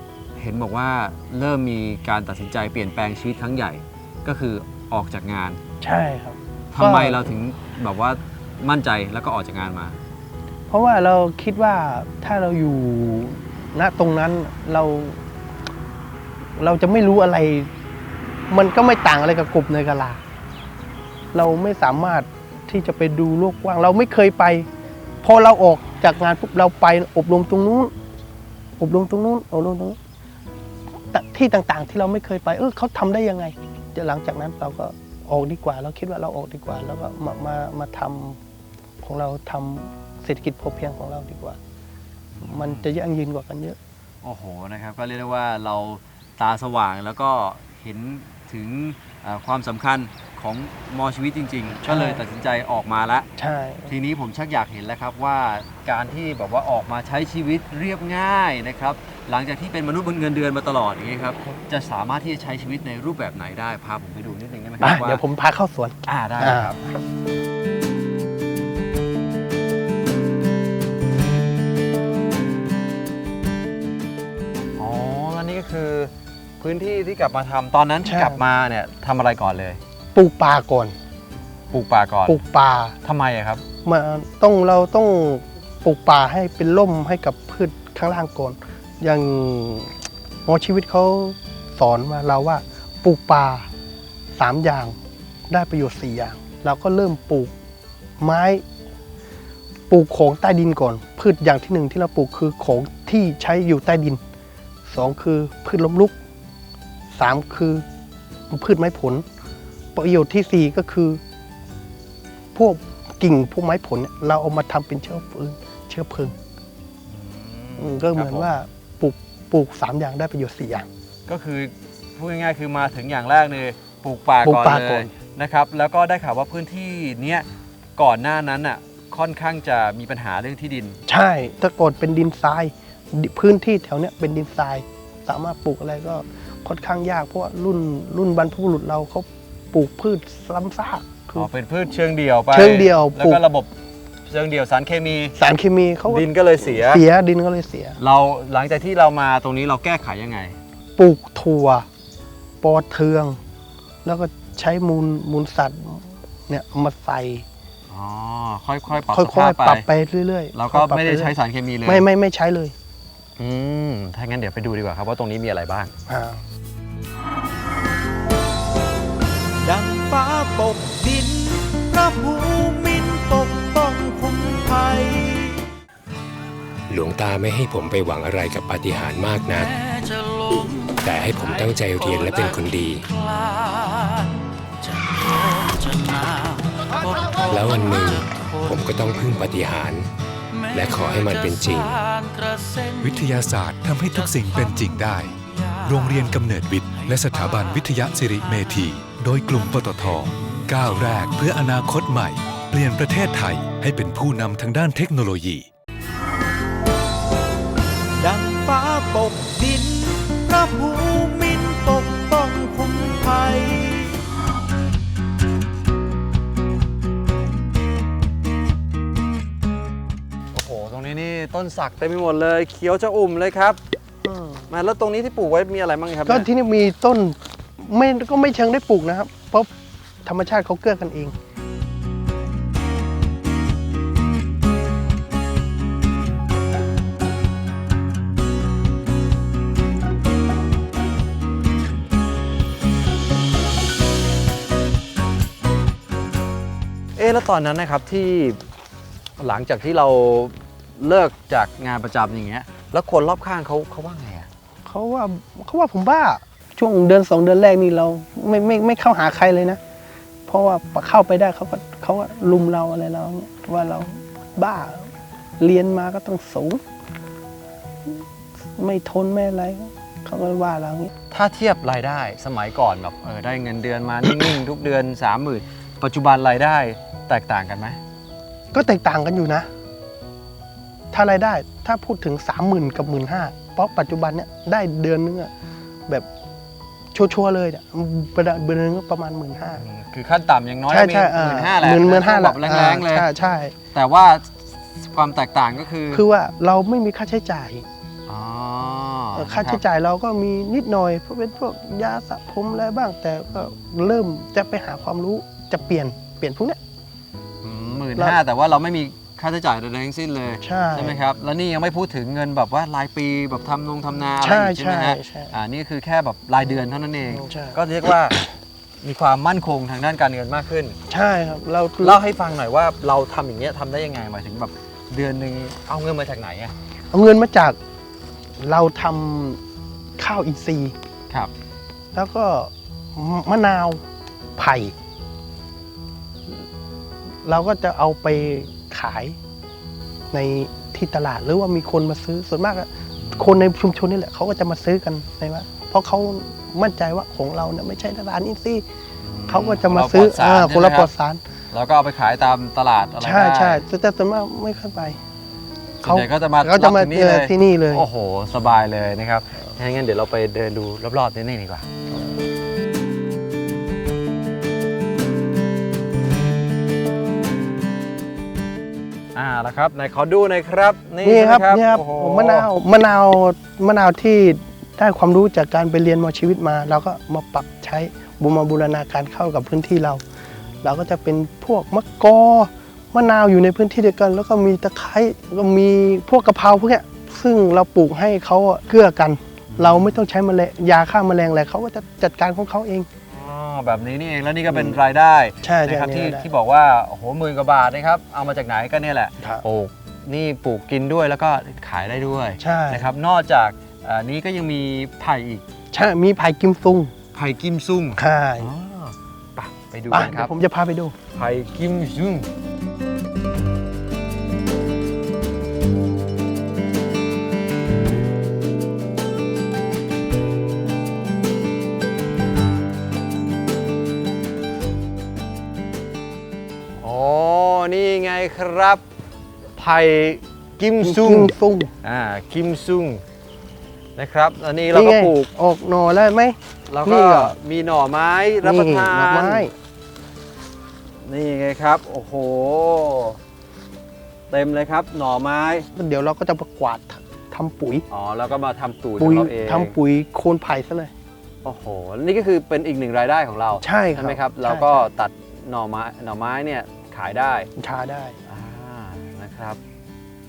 เห็นบอกว่าเริ่มมีการตัดสินใจเปลี่ยนแปลงชีวิตครั้งใหญ่ก็คือออกจากงาน ใช่ครับทำไมก็เราถึงแบบว่ามั่นใจแล้วก็ออกจากงานมาพราะว่าเราคิดว่าถ้าเราอยู่ณตรงนั้นเรา เราจะไม่รู้อะไร มันก็ไม่ต่างอะไรกับกบในกะลา เราไม่สามารถที่จะไปดูโลกกว้าง เราไม่เคยไป พอเราออกจากงานปุ๊บเราไปอบรมตรงนู้น อบรมตรงนู้นอบรมตรงนู้นที่ต่างๆที่เราไม่เคยไป เออเขาทำได้ยังไงเดี๋ยวหลังจากนั้นเราก็ออกดีกว่า เราคิดว่าเราออกดีกว่า แล้วก็มามามาทำของเราทำเศรษฐกิจพอเพียงของเราดีกว่า มันจะยั่งยืนกว่ากันเยอะ โอ้โหนะครับ ก็เรียกได้ว่าเรา ตาสว่างแล้วก็เห็นถึงเอ่อความสำคัญของมอชีวิตจริง ๆ ก็เลยตัดสินใจออกมาแล้วใช่ ทีนี้ผมชักอยากเห็นแล้วครับว่าการที่แบบว่าออกมาใช้ชีวิตเรียบง่ายนะครับ หลังจากที่เป็นมนุษย์บนเงินเดือนมาตลอดอย่างนี้ครับจะสามารถที่จะใช้ชีวิตในรูปแบบไหนได้พาผมไปดูนิดนึงได้ไหมคไปรับว่าเดี๋ยวผมพาเข้าสวน อ่าได้ครับ อ๋อ แล้วนี่ก็คือ พื้นที่ที่กลับมาทำตอนนั้นที่ใช่ กลับมาเนี่ยทำอะไรก่อนเลยปลูกป่าก่อนปลูกป่าก่อนปลูกป่าทำไมอะครับ มาต้องเราต้องปลูกป่าให้เป็นร่มให้กับพืชข้างล่างก่อน อย่างหมอชีวิตเขาสอนมาเราว่าปลูกป่าสามอย่างได้ประโยชน์สี่อย่าง เราก็เริ่มปลูกไม้ปลูกของใต้ดินก่อน พืชอย่างที่หนึ่งที่เราปลูกคือของที่ใช้อยู่ใต้ดินสองคือพืชล้มลุก สามคือพืชไม้ผล ประโยชน์ที่สี่ก็คือ พวกกิ่งพวกไม้ผลเนี่ยเราเอามาทำเป็นเชื้อเพลิงเชื้อเพลิงอืมก็เหมือนว่าปลูกปลูกสามอย่างได้ประโยชน์สี่อย่าง ก็คือพูดง่ายๆคือมาถึงอย่างแรกเลยปลูกป่าปลูกก่อนป่าเลก่อยนนะครับแล้วก็ได้ข่าวว่าพื้นที่เนี้ยก่อนหน้านั้นอะค่อนข้างจะมีปัญหาเรื่องที่ดิน ใช่แต่ก่อนเป็นดินทรายดิพื้นที่แถวเนี้ยเป็นดินทราย สามารถปลูกอะไรก็ ค่อนข้างยากเพราะว่ารุ่นรุ่นบรรพบุรุษเราเขาปลูกพืชซ้ำซากคือ๋ออ เป็นพืชเชิงเดี่ยวไปเชิงเดี่ยวแล้วปลูก็ก ระบบเชิงเดี่ยวสารเคมี สารเคมีเขาดินก็เลยเสีย เสียดินก็เลยเสีย เราหลังจากที่เรามาตรงนี้เราแก้ไขยังไง ปลูกถั่วปอเทือง แล้วก็ใช้มูลมูลสัตว์เนี่ยเอามาใส่อ๋อ ค่อยๆ ปรับค่สภาอพยๆปรับไปไปเรื่อยๆเราก็ค่อยๆปรับไม่ได้ปใช้เรื่อยสารเคมีเลยไม่ไม่ไม่ใช้เลยอืมถ้างั้นเดี๋ยวไปดูดีกว่าครับว่าตรงนี้มีอะไรบ้าง อ่า ฟ้าปกดิน พระภูมินปกป้องคุ้มภัย หลวงตาไม่ให้ผมไปหวังอะไรกับปาฏิหาริย์มากนัก แต่ให้ผมตั้งใจเรียนและเป็นคนดี แล้ววันหนึ่งผมก็ต้องพึ่งปาฏิหาริย์และขอให้มันเป็นจริง วิทยาศาสตร์ทำให้ทุกสิ่งเป็นจริงได้ โรงเรียนกำเนิดวิทย์และสถาบันวิทยาสิริเมธี โดยกลุ่มปตทก้าวแรกเพื่ออนาคตใหม่ เปลี่ยนประเทศไทยให้เป็นผู้นำทางด้านเทคโนโลยี ดังฟ้าปกดินพระภูมินปกป้องคุ้มภัยโอ้โห ตรงนี้นี่ต้นสักเต็มไปหมดเลย เขียวจะอุ่มเลยครับ มาแล้วตรงนี้ที่ปลูกไว้มีอะไรบ้างครับก็เนี่ยที่นี่มีต้น ไม่ก็ไม่เชิงได้ปลูกนะครับ เพราะธรรมชาติเขาเกื้อกันเองเอ๊ะแล้วตอนนั้นนะครับที่หลังจากที่เราเลิกจากงานประจำอย่างเงี้ย แล้วคนรอบข้างเขาเขาว่าไงอะเขาว่าเขาว่าผมบ้า ช่วงเดือนสองเดือนแรกนี่เราไม่ไม่ไม่เข้าหาใครเลยนะ เพราะว่าเข้าไปได้เขาก็เขาก็ลุมเราอะไรเราเนี่ยว่าเราบ้าเรียนมาก็ต้องสูง ไม่ทนไม่อะไรเขาก็ว่าเราอย่างนี้ถ้าเทียบรายได้สมัยก่อนแบบเออได้เงินเดือนมานิ่งๆ ทุกเดือน30,000ปัจจุบันรายได้แตกต่างกันไหมก็แตกต่างกันอยู่นะ ถ้ารายได้ถ้าพูดถึง3 0,000กับ1 5ื่นเพราะปัจจุบันเนี่ยได้เดือนนึงอะแบบ ชัวร์ๆเลยเนี่ยเดือนนึงก็ประมาณ1 5ื่นห้า คือขั้นต่ำอย่างน้อยใช่มีใช่หมื่นห้าแหละหมื่นหมื่นห้าแบบแรงๆเลย ใช่ใช่แต่ว่าความแตกต่างก็คือคือว่าเราไม่มีค่าใช้จ่ายอ๋อเออค่าใช้จ่ายเราก็มีนิดหน่อยเพราะเป็นพวกยาสระผมอะไรบ้าง แต่ก็เริ่มจะไปหาความรู้จะเปลี่ยนเปลี่ยนพวกเนี้ย หมื่นเราห้าแต่ว่าเราไม่มี ค่าใช้จ่ายใดๆทั้งสิ้นเลยใช่ไหมครับ แล้วนี่ยังไม่พูดถึงเงินแบบว่ารายปีแบบทำนงทำนาอะไรใช่อีกใช่ไหมฮะใช่ใช่อ่านี่คือแค่แบบรายเดือนเท่านั้นเอง ใช่ ก็เรียกว่ามีความมั่นคงทางด้านการเงินมากขึ้น ใช่ครับเราเล่าให้ฟังหน่อยว่าเราทำอย่างเงี้ยทำได้ยังไงหมายถึงแบบเดือนหนึ่งเอาเงินมาจากไหนอะเอาเงินมาจากเราทำข้าวอินทรีย์ ครับ แล้วก็มมะนาวไผ่ เราก็จะเอาไป ขายในที่ตลาดหรือว่ามีคนมาซื้อส่วนมากอะคนในชุมชนนี่แหละเขาก็จะมาซื้อกันใช่ไหมเพราะเขามั่นใจว่าของเราเนี่ยไม่ใช่ตลาดอินทรีย์เขาก็จะมาซื้อเราปลอดสารอ่าคนละใช่ไหมปคลรัอบดสารแล้วก็เอาไปขายตามตลาดอะไรใช่ได้ใช่แต่แต่ส่วนมากไม่ค่อยไปส่วนใหญ่ก็จะมาเขาจะมารับถึงนี่เจเลอยที่นี่เลยโอ้โห สบายเลยนะครับถ้างั้นเดี๋ยวเราไปเดินดูรอบๆนี่ดีกว่า อ่าแล้วครับไหนขอดูหน่อยครับ นี่นี่ครับใช่ไหมนี่ครับโอ้โหมะนาวมะนาวมะนาวที่ได้ความรู้จากการไปเรียนมอชีวิตมาเราก็มาปรับใช้บูมาบูรณาการเข้ากับพื้นที่เรา เราก็จะเป็นพวกมะกอมะนาวอยู่ในพื้นที่เดียวกัน แล้วก็มีตะไคร้แล้วก็มีพวกกะเพราพวกเนี้ยซึ่งเราปลูกให้เขาอะเกื้อกัน เราไม่ต้องใช้แมลงยาฆ่าแมลงอะไรเขาก็จะจัดการของเขาเองอ๋อ แบบนี้นี่เองแล้วนี่ก็เป็นรายได้ใช่ใช่นะครับที่นี่รายได้ที่บอกว่าโอ้โหหมื่นกว่าบาทนะครับเอามาจากไหนก็เนี่ยแหละครับปลูกนี่ปลูกกินด้วยแล้วก็ขายได้ด้วยใช่ นะครับนอกจากเอ่อนี้ก็ยังมีไผ่อีกใช่มีไผ่กิมซุงไผ่กิมซุงใช่อ๋อไปไปดูไปกันคเดี๋รัยบวผมจะพาไปดูไผ่กิมซุง นี่ไงครับไผ่กิมซุงกิมซุงอ่ากิมซุงนะครับอันนี้เราก็นี่ไงปลูกออกหน่อแล้วไหมแล้วนี่ก็เหรอมีหน่อไม้รับประทานี่ดอกนไม้นี่ไงครับ โอ้โห เต็มเลยครับหน่อไม้ เดี๋ยวเราก็จะประกวาดทำปุ๋ยอ๋อแล้วก็มาทำตูดขปุ๋อยงเราเองทำปุ๋ยโคนไผ่ซะเลยโอ้โห นี่ก็คือเป็นอีกหนึ่งรายได้ของเรา ใช่ครับไหมครับใช่เราก็ตัดหน่อไม้หน่อไม้เนี่ย ขายได้ชาได้ อ่านะครับ